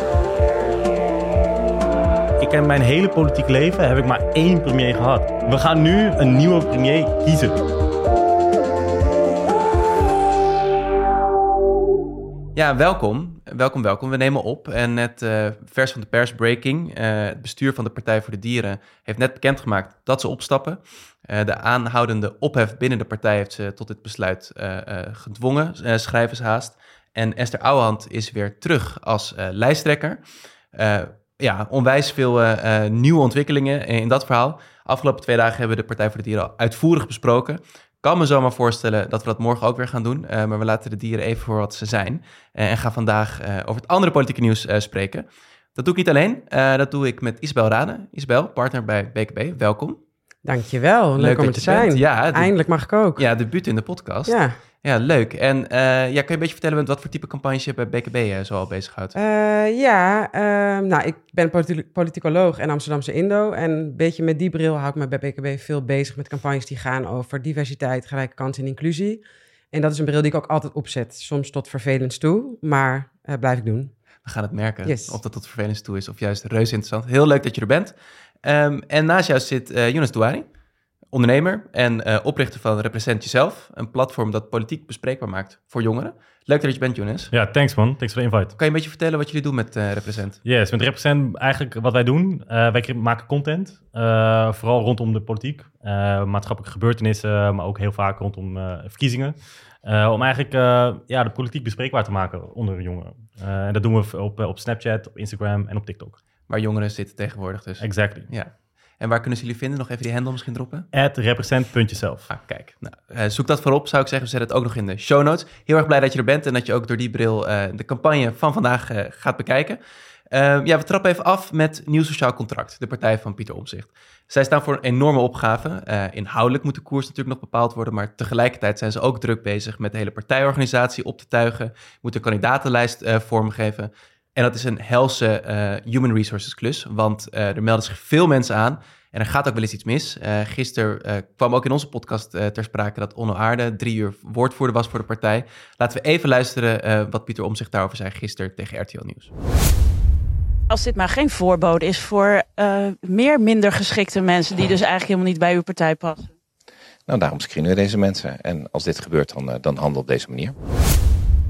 Ik heb mijn hele politiek leven heb ik maar één premier gehad. We gaan nu een nieuwe premier kiezen. Ja, welkom. Welkom, welkom. We nemen op en net uh, vers van de persbreaking. Uh, het bestuur van de Partij voor de Dieren heeft net bekendgemaakt dat ze opstappen. Uh, de aanhoudende ophef binnen de partij heeft ze tot dit besluit gedwongen, schrijven ze haast. En Esther Ouwehand is weer terug als lijsttrekker. ja, onwijs veel nieuwe ontwikkelingen in dat verhaal. Afgelopen twee dagen hebben we de Partij voor de Dieren al uitvoerig besproken kan me zomaar voorstellen dat we dat morgen ook weer gaan doen. Uh, maar we laten de dieren even voor wat ze zijn. Uh, en gaan vandaag uh, over het andere politieke nieuws spreken. Dat doe ik niet alleen. dat doe ik met Isabel Rade. Isabel, partner bij BKB. Welkom. Dankjewel. Leuk, Leuk om er te zijn. Ja, Eindelijk mag ik ook. Ja, debuut in de podcast. Ja. Ja, leuk. En uh, ja, kan je een beetje vertellen met wat voor type campagnes je bij BKB uh, zo al bezighoudt? Uh, ja, ehm, nou, ik ben politicoloog en Amsterdamse Indo. En een beetje met die bril hou ik me bij BKB veel bezig met campagnes die gaan over diversiteit, gelijke kansen en inclusie. En dat is een bril die ik ook altijd opzet, soms tot vervelend toe, maar blijf ik doen. We gaan het merken of dat tot vervelend toe is of juist reuze interessant. Heel leuk dat je er bent. Um, en naast jou zit Younes Douari ondernemer en uh, oprichter van Represent Jezelf, een platform dat politiek bespreekbaar maakt voor jongeren. Leuk dat je bent, Jonas. Ja, thanks man. Thanks voor de invite. Kan je een beetje vertellen wat jullie doen met uh, Represent? Yes, met Represent eigenlijk wat wij doen. Uh, wij maken content, vooral rondom de politiek, maatschappelijke gebeurtenissen, maar ook heel vaak rondom verkiezingen. om eigenlijk ja, de politiek bespreekbaar te maken onder jongeren. en dat doen we op, op Snapchat, op Instagram en op TikTok. Waar jongeren zitten tegenwoordig dus. Exactly. Ja. En waar kunnen ze jullie vinden? Nog even die handle misschien droppen. At represent.jezelf. Ah, kijk, nou, uh, zoek dat voorop, zou ik zeggen. We zetten het ook nog in de show notes. Heel erg blij dat je er bent en dat je ook door die bril uh, de campagne van vandaag uh, gaat bekijken. Ehm, ja, we trappen even af met Nieuw Sociaal Contract, de partij van Pieter Omzicht. Zij staan voor een enorme opgave. inhoudelijk moet de koers natuurlijk nog bepaald worden, maar tegelijkertijd zijn ze ook druk bezig met de hele partijorganisatie op te tuigen. Moet een kandidatenlijst vormgeven. En dat is een helse uh, human resources klus, want uh, er melden zich veel mensen aan en er gaat ook wel eens iets mis. Uh, gisteren kwam ook in onze podcast ter sprake dat Onno Aarde drie uur woordvoerder was voor de partij. Laten we even luisteren wat Pieter Omzicht daarover zei gisteren tegen RTL Nieuws. Als dit maar geen voorbode is voor meer minder geschikte mensen die dus eigenlijk helemaal niet bij uw partij passen. Nou, daarom screenen we deze mensen. En als dit gebeurt, dan, dan handelen we op deze manier.